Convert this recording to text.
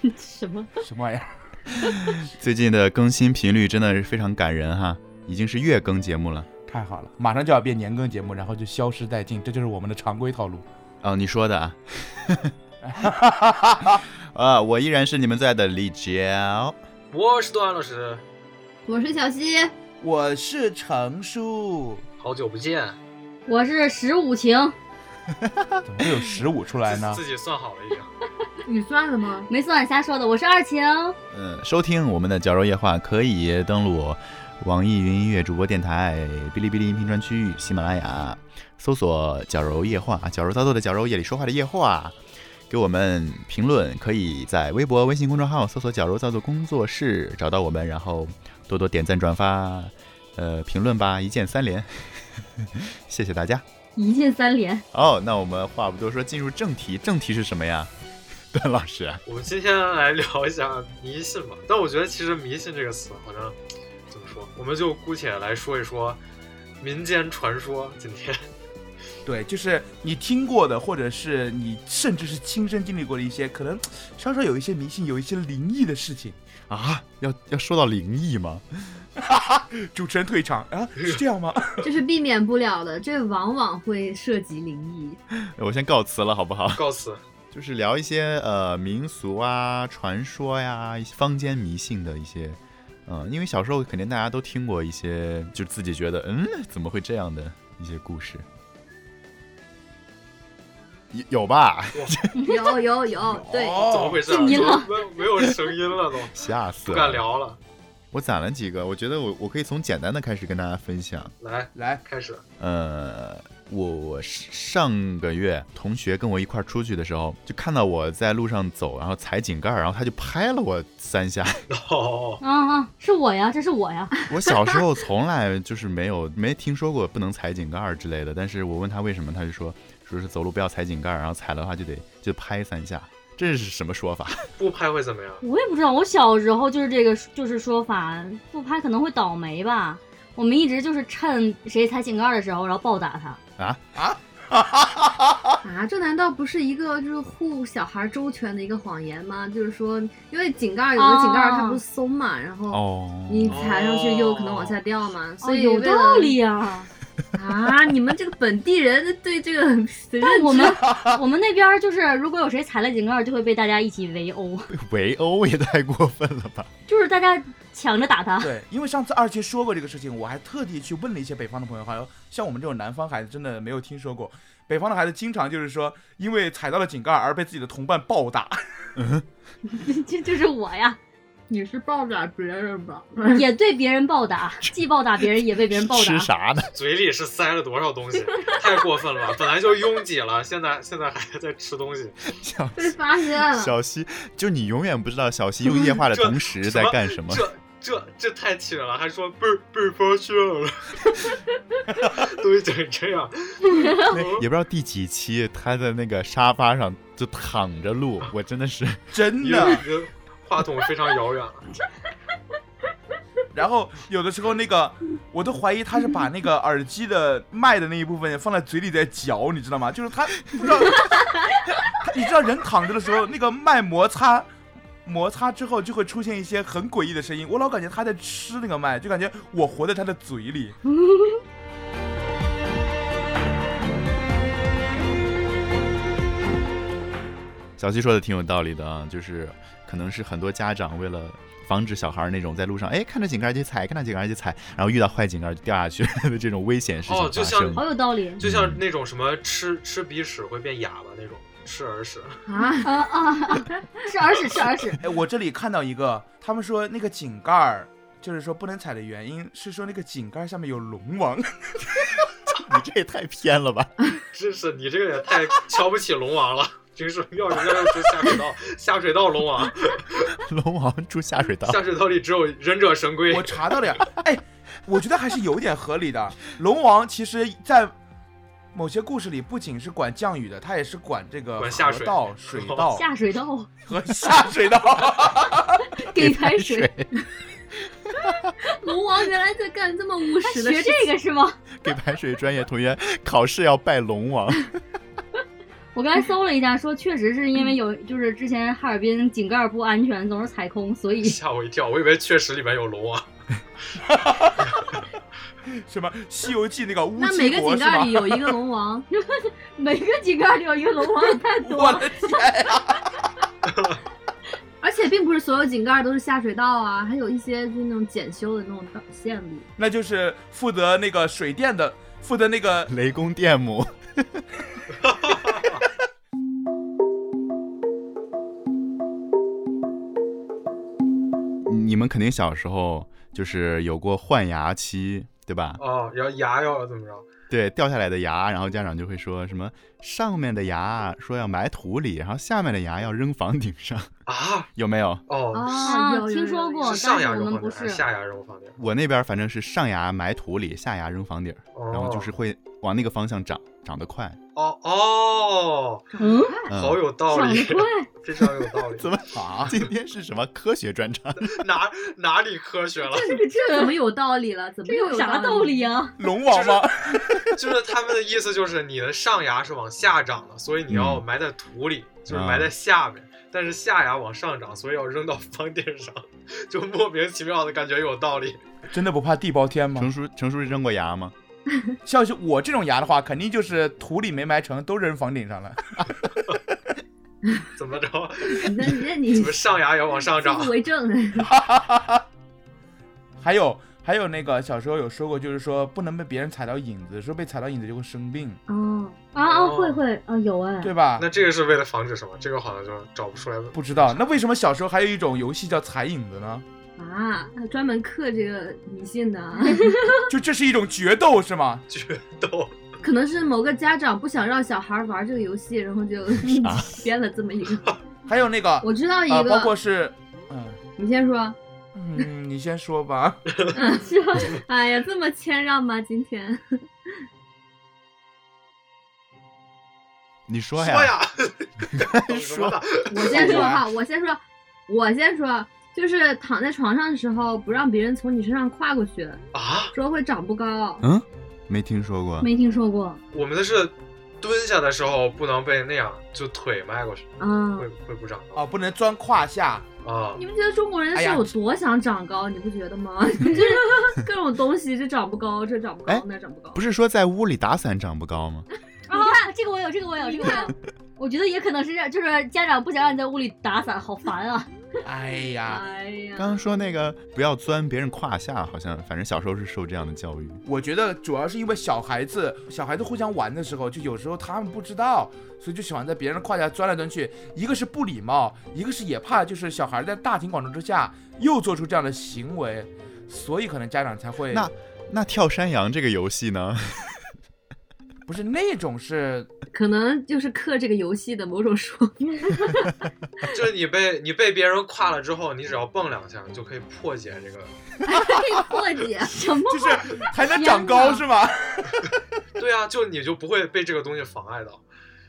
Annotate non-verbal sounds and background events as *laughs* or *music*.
什么？ *laughs* 什么玩意儿？最近的更新频率真的是非常感人哈，已经是月更节目了。太好了，马上就要变年更节目，然后就消失殆尽，这就是我们的常规套路。哦，你说的啊？ *laughs* 啊，我依然是你们在的李娇。我是段老师，我是小溪，我是程叔，好久不见，我是十五情。怎么会有十五出来 *laughs* 呢自？自己算好了已经。你算了吗？没算瞎说的，我是二晴。嗯，收听我们的《绞肉夜话》可以登录网易云音乐主播电台、哔哩哔哩音频专区、喜马拉雅，搜索“绞肉夜话”，啊绞肉操作的绞肉，夜里说话的夜话。给我们评论，可以在微博、微信公众号搜索“绞肉造作工作室”找到我们，然后多多点赞、转发，呃，评论吧，一键三连， *laughs* 谢谢大家。一键三 *laughs* 连，哦，那我们话不多说，进入正题。正题是什么呀？ *laughs* 段老师，我们今天来聊一下迷信吧，但我觉得其实“迷信”这个词好像怎么说，我们就姑且来说一说民间传说。今天对，就是你听过的，或者是你甚至是亲身经历过的一些，可能稍稍有一些迷信，有一些灵异的事情。啊，要要说到灵异吗？主持人退场啊，是这样吗？这是避免不了的，这往往会涉及灵异。 *laughs* 我先告辞了，好不 *laughs* 好？告辞，就是聊一些呃民俗啊、传说呀、一些坊间迷信的一些，嗯、因为小时候肯定大家都听过一些，就自己觉得嗯怎么会这样的一些故事，有有吧？ *laughs* 有有有，对，哦怎么回事、啊？静音了怎么没有没有声音 *laughs* 了都，吓死不了！敢聊了。我攒了几个，我觉得我我可以从简单的开始跟大家分享。来，来，开始，呃，我我上个月同学跟我一块儿出去的时候，就看到我在路上走，然后踩井盖儿，然后他就拍了我三下。哦，嗯嗯，是我呀，这是我呀。我小时候从来就是没有没听说过不能踩井盖儿之类的，但是我问他为什么，他就说说是走路不要踩井盖儿，然后踩的话就得就拍三下，这是什么说法？不拍会怎么样？我也不知道，我小时候就是这个，就是说法，不拍可能会倒霉吧。我们一直就是趁谁踩井盖的时候，然后暴打他。哦啊，这难道不是一个就是护小孩周全的一个谎言吗？就是说，因为井盖儿有的井盖儿它哦不是松嘛，然后哦，你踩上去就可能往下掉嘛，所哦，以为有了道理 *laughs* 啊。啊！你们这个本地人对这个很但认知我们 *laughs* 我们那边儿就是，如果有谁踩了井盖儿，就会被大家一起围殴， *laughs* 围殴也太过分了吧？就是大家抢着打他。对，因为上次二七说过这个事情，我还特地去问了一些北方的朋友，好像像我们这种南方孩子真的没有听说过。北方的孩子经常就是说，因为踩到了井盖而被自己的同伴暴打。这 *laughs* 就是我呀，你是暴打别人吧？也对别人暴打，既暴打别人，也被别人暴吃打。啥呢？ *laughs* 嘴里是塞了多少东西？太过分了吧！本来就拥挤了，现在现在还在吃东西，小 *laughs* 被发现了，小西，就你永远不知道小西用液化的同时在干什么。这这这太气人了，还说被被发现了， *laughs* 都已经这样，那也不知道第几期，他在那个沙发上就躺着录，我真的啊是，真离的，离话筒非常遥远了。然后有的时候那个，我都怀疑他是把那个耳机的麦的那一部分放在嘴里在嚼，你知道吗？就是他不知道，他你知道人躺着的时候，那个麦摩擦摩擦之后就会出现一些很诡异的声音。我老感觉他在吃那个麦，就感觉我活在他的嘴里。小西说的挺有道理的啊，就是可能是很多家长为了防止小孩那种在路上，哎，看着井盖就踩，看着井盖就踩，然后遇到坏井盖就掉下去 *laughs* 的这种危险事情哦发就生。好有道理就像那种什么吃吃鼻屎会变哑巴那种，吃耳屎。 *laughs* 啊！啊啊！啊是耳屎，是耳屎。哎，我这里看到一个，他们说那个井盖儿。就是说不能踩的原因是说那个井盖下面有龙 *laughs* 王，你这也太偏了吧！真是你这个也太瞧不起龙王了，真是要人家要出下水道，下水道龙 *laughs* 王，龙王住下水道，下水道里只有忍者神龟我。查到了呀。 *laughs* 哎，我觉得还是有点合理的。龙王其实，在某些故事里，不仅是管降雨的，他也是管这个管下河水哦道、水道 *laughs* 下水道和下水道。 *laughs* 给排水，龙王原来在干这么务他实的学事情，这个是吗？给白水专业同学考试要拜龙王。我刚才搜了一下，说确实是因为有，就是之前哈尔滨井盖儿不安全，总是踩空，所以吓我一跳，我以为确实里面有龙王。什么《西游记》那个乌那每鸡个国井是盖吧 *laughs* 里？有一个龙王， *laughs* 每个井盖儿里有一个龙王，也太多我了。的天呀、而且并不是所有井盖都是下水道啊，还有一些就是那种检修的那种道线路。那就是负责那个水电的，负责那个 *laughs* 雷公电母，你们肯定小时候就是有过换牙期，对吧？哦，要牙要怎么着？对，掉下来的牙，然后家长就会说什么上面的牙说要埋土里，然后下面的牙要扔房顶上， *laughs* 啊，有没有？哦，啊啊，有有听说有有过是上牙哦但是我们扔房不顶，还是下牙扔房顶？我那边反正是上牙埋土里，下牙扔房顶，哦，然后就是会往那个方向长，长得快。哦哦，嗯，嗯、好有道长理得，快， *laughs* 非常有道理。怎么好？今天是什么科学专场？哪哪里科学了？这个这怎么有道理了？怎么这又有啥道道理？啊？龙王吗？就是他们的意思就是你的上牙是往下长的，所以你嗯要埋在土里，啊就是埋在下面。但是下牙往上长，所以要扔到房顶上， *laughs* 就莫名其妙的感觉有道理。真的不怕地包天吗程？叔，程叔扔过牙吗？像是我这种牙的话，肯定就是土里没埋成，都扔房顶上了。 *laughs* 怎么着？你那你那你怎么上牙也往上啊长先？不为啊证。 *laughs* 还有还有那个小时候有说过，就是说不能被别人踩到影子，说被踩到影子就会生病，哦，啊啊，哦会会啊，有嗯哎，对吧那？这个是为了防止什么？这个好像就找不出来不知道，那为什么小时候还有一种游戏叫踩影子呢？啊，专门克这个迷信的啊， *laughs* 就这是一种决斗是吗？决斗。可能是某个家长不想让小孩玩这个游戏，然后就啊 *laughs* 编了这么 *laughs* 一个。还有那个我知啊道一呃，包括个，是，嗯、你先说。嗯，你先说吧。是啊吧？哎呀，这么谦让吗？今天你说呀，说呀， *laughs* 说的我先说啊哈，我先说，我先说，就是躺在床上的时候，不让别人从你身上跨过去， *laughs* 啊？说会长不高。没听说过。没听说过，我们的是蹲下的时候不能被那样就腿迈过去，嗯会，会不长高啊，不能钻胯下。啊你？们觉得中国人哎是呀有多想长高，你不觉得吗？ *laughs* 就是各种东西，这长不高，这长不哎高，那长不高不。是说在屋里打伞长不高吗？你看这个我有，这个我有，这个我有。我觉得也可能是让，就是家长不想让你在屋里打伞，好烦啊！哎呀，哎呀，刚刚说那个不要钻别人胯下，好像反正小时候是受这样的教育。我觉得主要是因为小孩子，小孩子互相玩的时候，就有时候他们不知道，所以就喜欢在别人的胯下钻来钻去。一个是不礼貌，一个是也怕就是小孩在大庭广众之下又做出这样的行为，所以可能家长才会那那跳山羊这个游戏呢？ *laughs* 不是那种是可能就是克这个游戏的某种说法。 *laughs* 就是你被你被别人跨了之后，你只要蹦两下，你就可以破解这个。破解，什么就是还能长高是吗？ *laughs* 对啊，就你就不会被这个东西妨碍到。